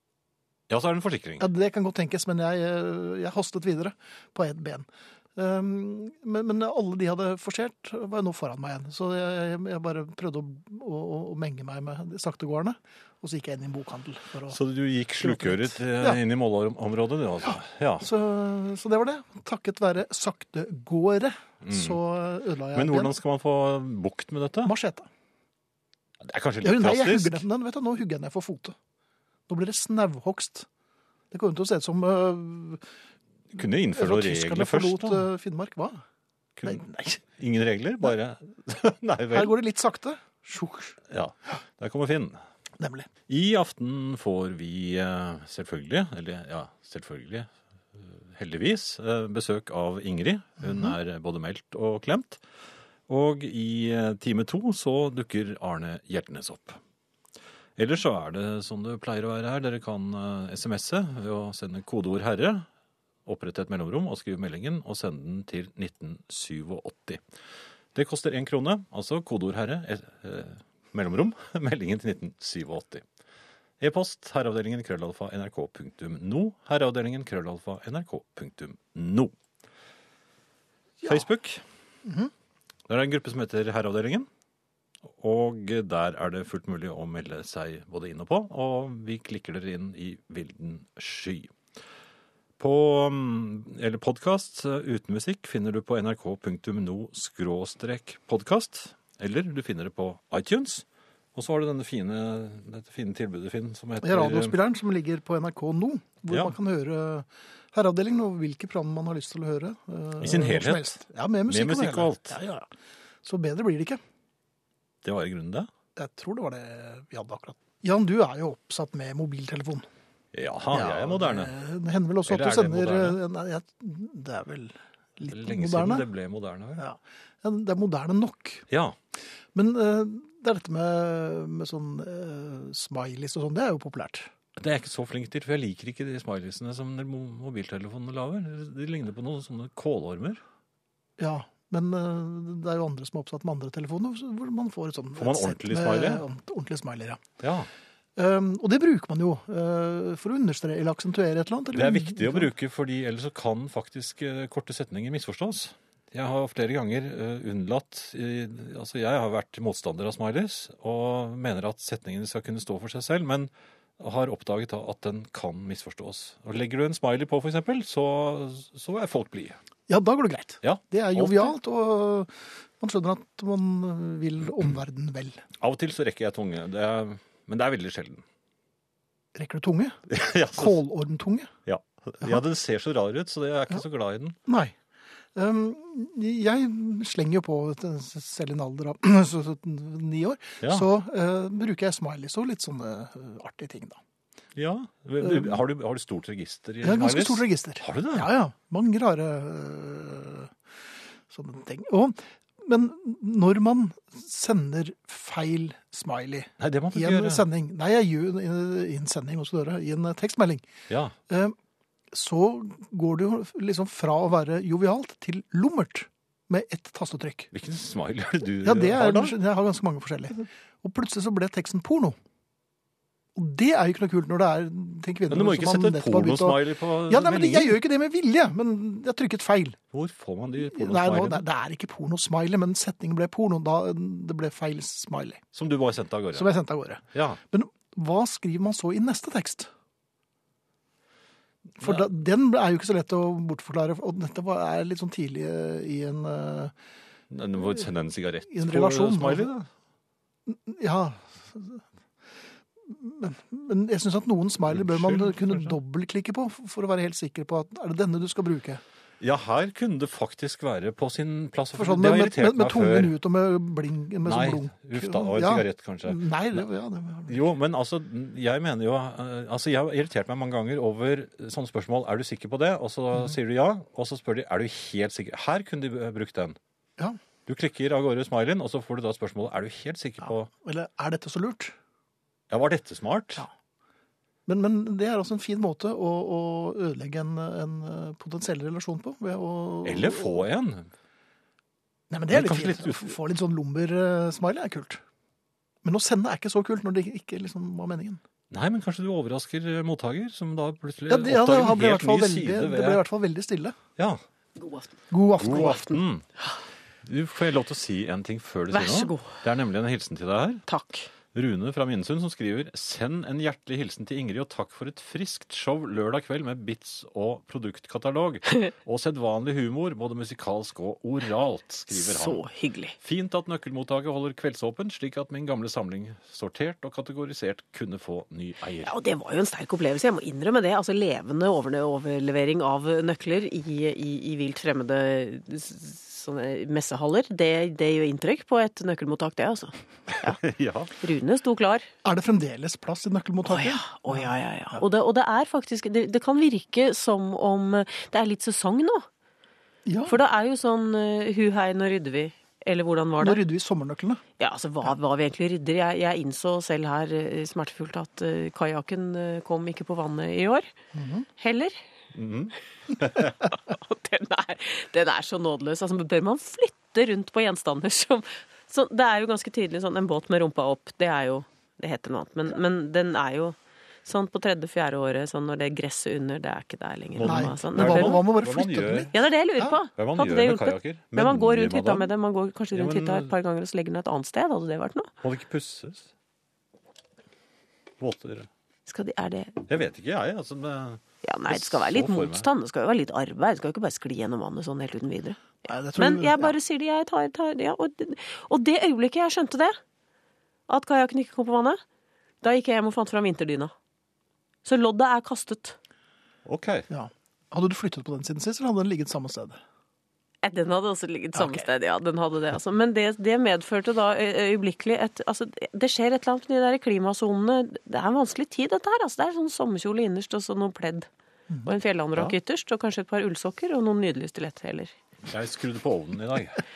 Ja, så er det en forsikring. Ja, Det kan godt tenkes, men jeg, øh, jeg hastet videre på ett ben. Um, men, men alle de hadde forsert, var jo nå foran meg igjen. Så jeg, jeg bare prøvde å, å, å menge meg med de saktegårdene. Og så gikk jeg inn i en bokhandel. For å, så. Så du gikk slukøret eh, Ja. inn i målområdet, du altså? Ja. Så, det var det. Takket være saktegåere så ødela jeg Mm. Men et hvordan skal man få bukt med dette? ben. Machete. Det er kanskje Ja, litt nei, jeg drastisk? hugger ned den, vet du. Nå hugger jeg ned for fote. Nå blir det snauhogst. Det kommer til å se ut som øh, Kunne jo innføre etter at noen tyskerne regler først. forlot Da. øh, Finnmark. Hva? Nei, Kun, nei, ingen regler, bare Nei her vel. går det litt sakte. Sjuk, Ja, der kommer Finn. nemlig. I aften får vi eh, selvfølgelig, eller ja, selvfølgelig, eh, heldigvis, eh, besøk av Ingrid. Hun er både meldt og klemt. Og i eh, time to så dukker Arne Hjertnes opp. Ellers så er det som det pleier å være her. Dere kan eh, SMS-e ved å sende kodeord 'herre', opprette et mellomrom og skrive meldingen, og sende den til 1987. Det koster én krone, altså kodeord 'herre', et, eh, mellomrom, meldingen til 1987. E-post herreavdelingen krøllalfa nrk.no. Herreavdelingen krøllalfa nrk.no. Facebook. Der er det en gruppe som heter Herreavdelingen. Og der er det fullt mulig å melde seg både inn og på, og vi klikker dere inn i vilden sky. På, mm, eller podkast uten musikk finner du på nrk.no-podkast, eller du finner det på iTunes. Og så har du denne fine, dette fine tilbudet, Finn, som heter Radiospilleren som ligger på NRK nå, hvor Ja. man kan høre herreavdelingen og hvilke program man har lyst til å høre. øh, I sin når som helhet. helst. Ja, med musikk, Med musikk det hele. og alt. Ja, ja, ja. Så bedre blir det ikke. Det var i grunnen det. Jeg tror det var det vi hadde akkurat. Jan, du er jo oppsatt med mobiltelefon. Jaha, jeg er moderne. det- Det hender vel også at Eller du er det sender eh, moderne? Nei, jeg, det er vel litt Lenge moderne. siden det ble moderne. vel? Ja. Ja, Det er moderne nok. Ja. Men eh, det er dette med, med sånn eh, smileys og sånn, det er jo populært. Det er jeg ikke så flink til, for jeg liker ikke de smileysene som de mo- mobiltelefonene lager. De ligner på noen sånne kålormer. Ja, men eh, det er jo andre som er oppsatt med andre telefoner, så- hvor man får et sånt Får man et sett ordentlig med smiley? ord- Ordentlig smileyer, ja. Ja, Um, og det bruker man jo eh, for å understreke eller aksentuere et eller annet. Det eller- er viktig å bruke, fordi ellers så kan faktisk eh, korte setninger misforstås. Jeg har flere ganger eh, unnlatt i, Altså, jeg har vært motstander av smileys og mener at setningene skal kunne stå for seg selv, men har oppdaget da at den kan misforstås. Og Legger du en smiley på, for eksempel, så, så er folk blide. Ja, da går det greit. Ja, Det er alltid. jovialt, og man skjønner at man vil omverdenen vel. Av og til så rekker jeg tunge, det er, men det er veldig sjelden. Rekker du tunge? ja, så, Kålormtunge? ja. ja, den ser så rar ut, så jeg er ikke så glad i den. Nei. Um, jeg slenger jo på, et- selv i en alder av så- så ni år, Ja. så eh, bruker jeg smileys og litt sånne eh, artige ting, da. Ja. Har, du, har du stort register i Jeg har et Um, ganske Smileys? stort register. Har du det? Ja, ja. Mange rare øh, sånne ting. Og, men når man sender feil smiley Nei, det må du i ikke en gjøre. sending Nei, jeg gjør i en sending hos dere, i en tekstmelding. Ja. eh, Så går det jo liksom fra å være jovialt til lummert med ett tastetrykk. Hvilken smile er det du Ja, det er, har da? jeg har ganske mange forskjellige. Og plutselig så ble teksten porno. Og det er jo ikke noe kult når det er til kvinner Men du må som ikke man sette et nettopp har begynt å- pornosmiley på ja, nei, men det- meldingen. Jeg gjør jo ikke det med vilje, men jeg trykket feil. Hvor får man de Nei, nå, pornosmileyene? det, det er ikke pornosmiley, men setningen ble porno. Da det ble feil smiley, Som du bare sendte av gårde? som jeg sendte av gårde. Ja. Men hva skriver man så i neste tekst? For da, Ja. den er jo ikke så lett å bortforklare. Og dette var, er litt sånn tidlig eh, i en eh, Nei, Du må sende en sigarett I en relasjon. altså. smiley, da. Ja men, men jeg syns at noen smiley bør man Unnskyld, kunne kanskje? dobbeltklikke på for å være helt sikker på at er det denne du skal bruke. Ja, her kunne det faktisk være på sin plass. For sånn, det med, har med, irritert med, med meg før. tungen ut og med, bling, med Nei, sånn blunk. uff da. Og en Ja. sigarett, kanskje. Nei, det, ja, det, Jo, men altså, jeg mener jo eh, Altså, jeg har irritert meg mange ganger over sånne spørsmål. Er du sikker på det? Og så sier du ja, og så spør de er du helt sikker. Her kunne de eh, brukt den. ja. Du klikker av gårde smileyen, og så får du da spørsmålet er du helt sikker på Eller er dette så lurt? Ja, var dette smart? Ja. Men, men det er altså en fin måte å, å ødelegge en, en eh, potensiell relasjon på. Ved å, Eller få en. Nei, men det er Men litt kanskje fint. litt ut- Få litt sånn lummer-smiley er kult. Men å sende er ikke så kult når det ikke liksom var meningen. Nei, men kanskje du overrasker eh, mottaker, som da plutselig Ja, det, ja, det, oppdager en ble i hvert helt fall ny veldig, side det ved ble i hvert fall veldig stille. Ja. God aften. God aften. God aften. Du får jeg lov til å si en ting før du Vær sier så noe. god. Det er nemlig en hilsen til deg her. Takk. Rune fra Minnesund som skriver Send en hjertelig hilsen til Ingrid og takk for et friskt show lørdag kveld med bits og produktkatalog. Og sedvanlig humor, både musikalsk og oralt, skriver Så han. hyggelig. Fint at nøkkelmottaket holder kveldsåpen, slik at min gamle samling sortert og kategorisert kunne få ny eier. Ja, og Det var jo en sterk opplevelse, jeg må innrømme det. Altså Levende overne- overlevering av nøkler i, i, i vilt fremmede s- sånne messehaller, det, det gjør inntrykk på et nøkkelmottak, det altså. Ja. Rune sto klar. Er det fremdeles plass i Å nøkkelmottaket? ja, å ja, ja, ja. Og det, og det er faktisk det, det kan virke som om det er litt sesong nå. ja. For det er jo sånn eh, hu hei, nå rydder vi. Eller hvordan var Nå det? rydder vi sommernøklene. Ja, altså hva, hva vi egentlig rydder. Jeg, jeg innså selv her eh, smertefullt at eh, kajakken eh, kom ikke på vannet i år. Mhm. Heller. Og den, er, den er så nådeløs. Altså, bør man flytte rundt på gjenstander som så Det er jo ganske tydelig sånn en båt med rumpa opp, det er jo Det heter noe annet. Men, men den er jo sånn på tredje-fjerde året, sånn når det gresset under, det er ikke der lenger. Nei, Altså, hva, når det- hva med å bare Hva man flytte gjør. den litt? ja, det er det jeg lurer på. Hva er det man Hadde gjør det med hjulpet? kajakker? Men man går rundt Menyer, hytta med madam? dem, man går kanskje Ja, rundt men- eh, hytta et par ganger og så legger den et annet sted. Hadde det vært noe? Må det ikke pusses? Våtere. Skal de, er det Jeg vet ikke, jeg. Altså, men- Ja, nei, det skal være Så litt for meg. motstand, det skal jo være litt arbeid. Det skal jo ikke bare skli gjennom vannet sånn helt uten videre. Nei, det tror Men jeg ja. bare sier det, jeg tar, tar ja, og, og det øyeblikket jeg skjønte det, at kajakken ikke kom på vannet, da gikk jeg hjem og fant fram vinterdyna. Så loddet er kastet. OK. ja. Hadde du flyttet på den siden sist, eller hadde den ligget samme sted? Eh, Den hadde også ligget samme Ok. sted, ja. den hadde det altså. Men det, det medførte da øy- øyeblikkelig et altså, Det skjer et eller annet med de der klimasonene. Det er en vanskelig tid, dette her. altså. Det er sånn sommerkjole innerst og så noe pledd. Og en fjellandrakk ytterst, og kanskje et par ullsokker og noen nydelige stiletthæler. Jeg skrudde på ovnen i dag.